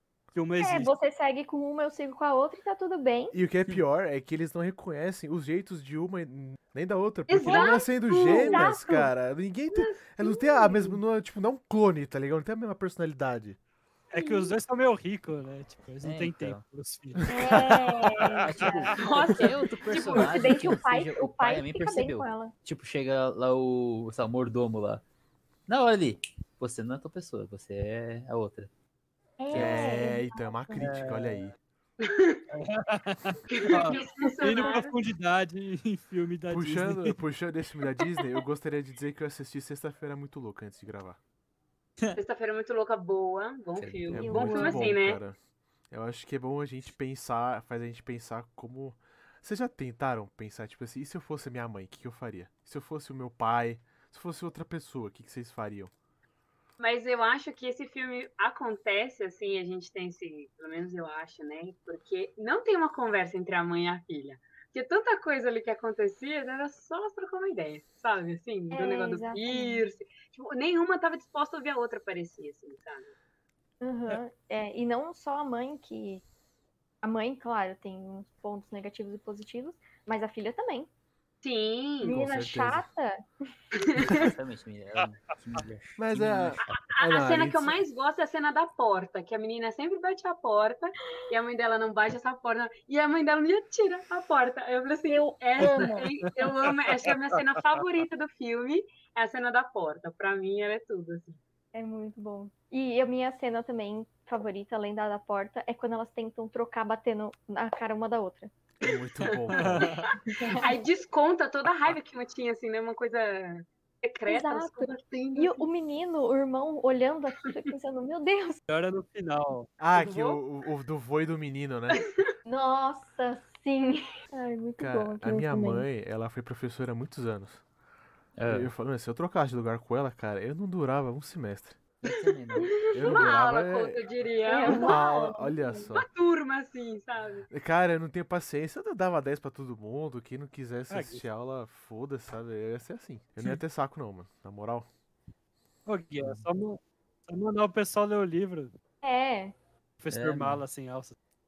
que uma É, existe. você segue com uma, eu sigo com a outra e tá tudo bem. E o que é pior é que eles não reconhecem os jeitos de uma e nem da outra, porque não Exato, nascendo gêmeas, exato. cara. Ninguém tem. Elas não têm a mesma. Não, é, tipo, não é um clone, tá ligado? Não tem a mesma personalidade. É que os dois são meio ricos, né? Tipo, eles não É, têm então. tempo pros filhos. Mas, É, tipo, Nossa, qualquer outro tipo, personagem no acidente que o não pai, seja o pai nem fica bem percebeu. com ela. Tipo, chega lá o, sei lá, o mordomo lá. Não, olha ali. Você não é tua pessoa, você é a outra. É, É, então é uma crítica, olha aí. é Ó, Indo Personagem. profundidade em filme É. da Disney. Puxando, puxando esse filme da Disney, eu gostaria de dizer que eu assisti Sexta-feira Muito Louca antes de gravar. Sexta-feira é muito louca, boa. Bom É filme. É Eu bom muito filme bom, assim, né? cara. Eu acho que é bom a gente pensar, faz a gente pensar como. Vocês já tentaram pensar, tipo assim, e se eu fosse minha mãe, o que, que eu faria? Se eu fosse o meu pai, se eu fosse outra pessoa, o que, que vocês fariam? Mas eu acho que esse filme acontece, assim, a gente tem esse, pelo menos eu acho, né? Porque não tem uma conversa entre a mãe e a filha. Porque tanta coisa ali que acontecia, era só elas trocando ideia, sabe? Assim, do É, negócio exatamente. do piercing. Tipo, nenhuma tava disposta a ouvir a outra, parecia, assim, sabe? Aham, é, e não só a mãe que. A mãe, claro, tem uns pontos negativos e positivos, mas a filha também. Sim. Menina certeza. chata. Exatamente, menina. Ela- que mulher- Mas que é. menina chata. A, a não, cena isso- que eu mais gosto é a cena da porta, que a menina sempre bate a porta e a mãe dela não bate essa porta. E a mãe dela me atira a porta. Aí Eu falei assim, eu amo. Eu amo, essa é a minha cena favorita do filme, é a cena da porta. Pra mim ela é tudo, assim. É muito bom. E a minha cena também favorita, além da da porta, é quando elas tentam trocar batendo na cara uma da outra. É muito bom, cara. Aí desconta toda a raiva que eu tinha, assim, né? Uma coisa secreta. elas Exato. combatendo, E assim. o menino, o irmão, olhando aquilo e pensando, meu Deus, Melhor é no final. Ah, Do que o, o- o do vô e do menino, né? nossa, sim. Ai, muito bom. Cara, a aquilo minha também. mãe, ela foi professora há muitos anos. É, Eu falando, se eu trocasse de lugar com ela, cara, eu não durava um semestre. eu também né? não. Eu não Uma durava. aula, é- Couto, eu diria. É, Uma Uma aula, olha só. turma, assim, sabe? Cara, eu não tenho paciência. Eu dava 10 pra todo mundo. Quem não quisesse Ah, assistir aula, foda-se, sabe? Eu ia ser assim. Eu não ia ter saco, não, mano. Na moral. Ô, Gui, é só, ma- só mandar o pessoal ler o livro. É, Professor É, Mala sem alça.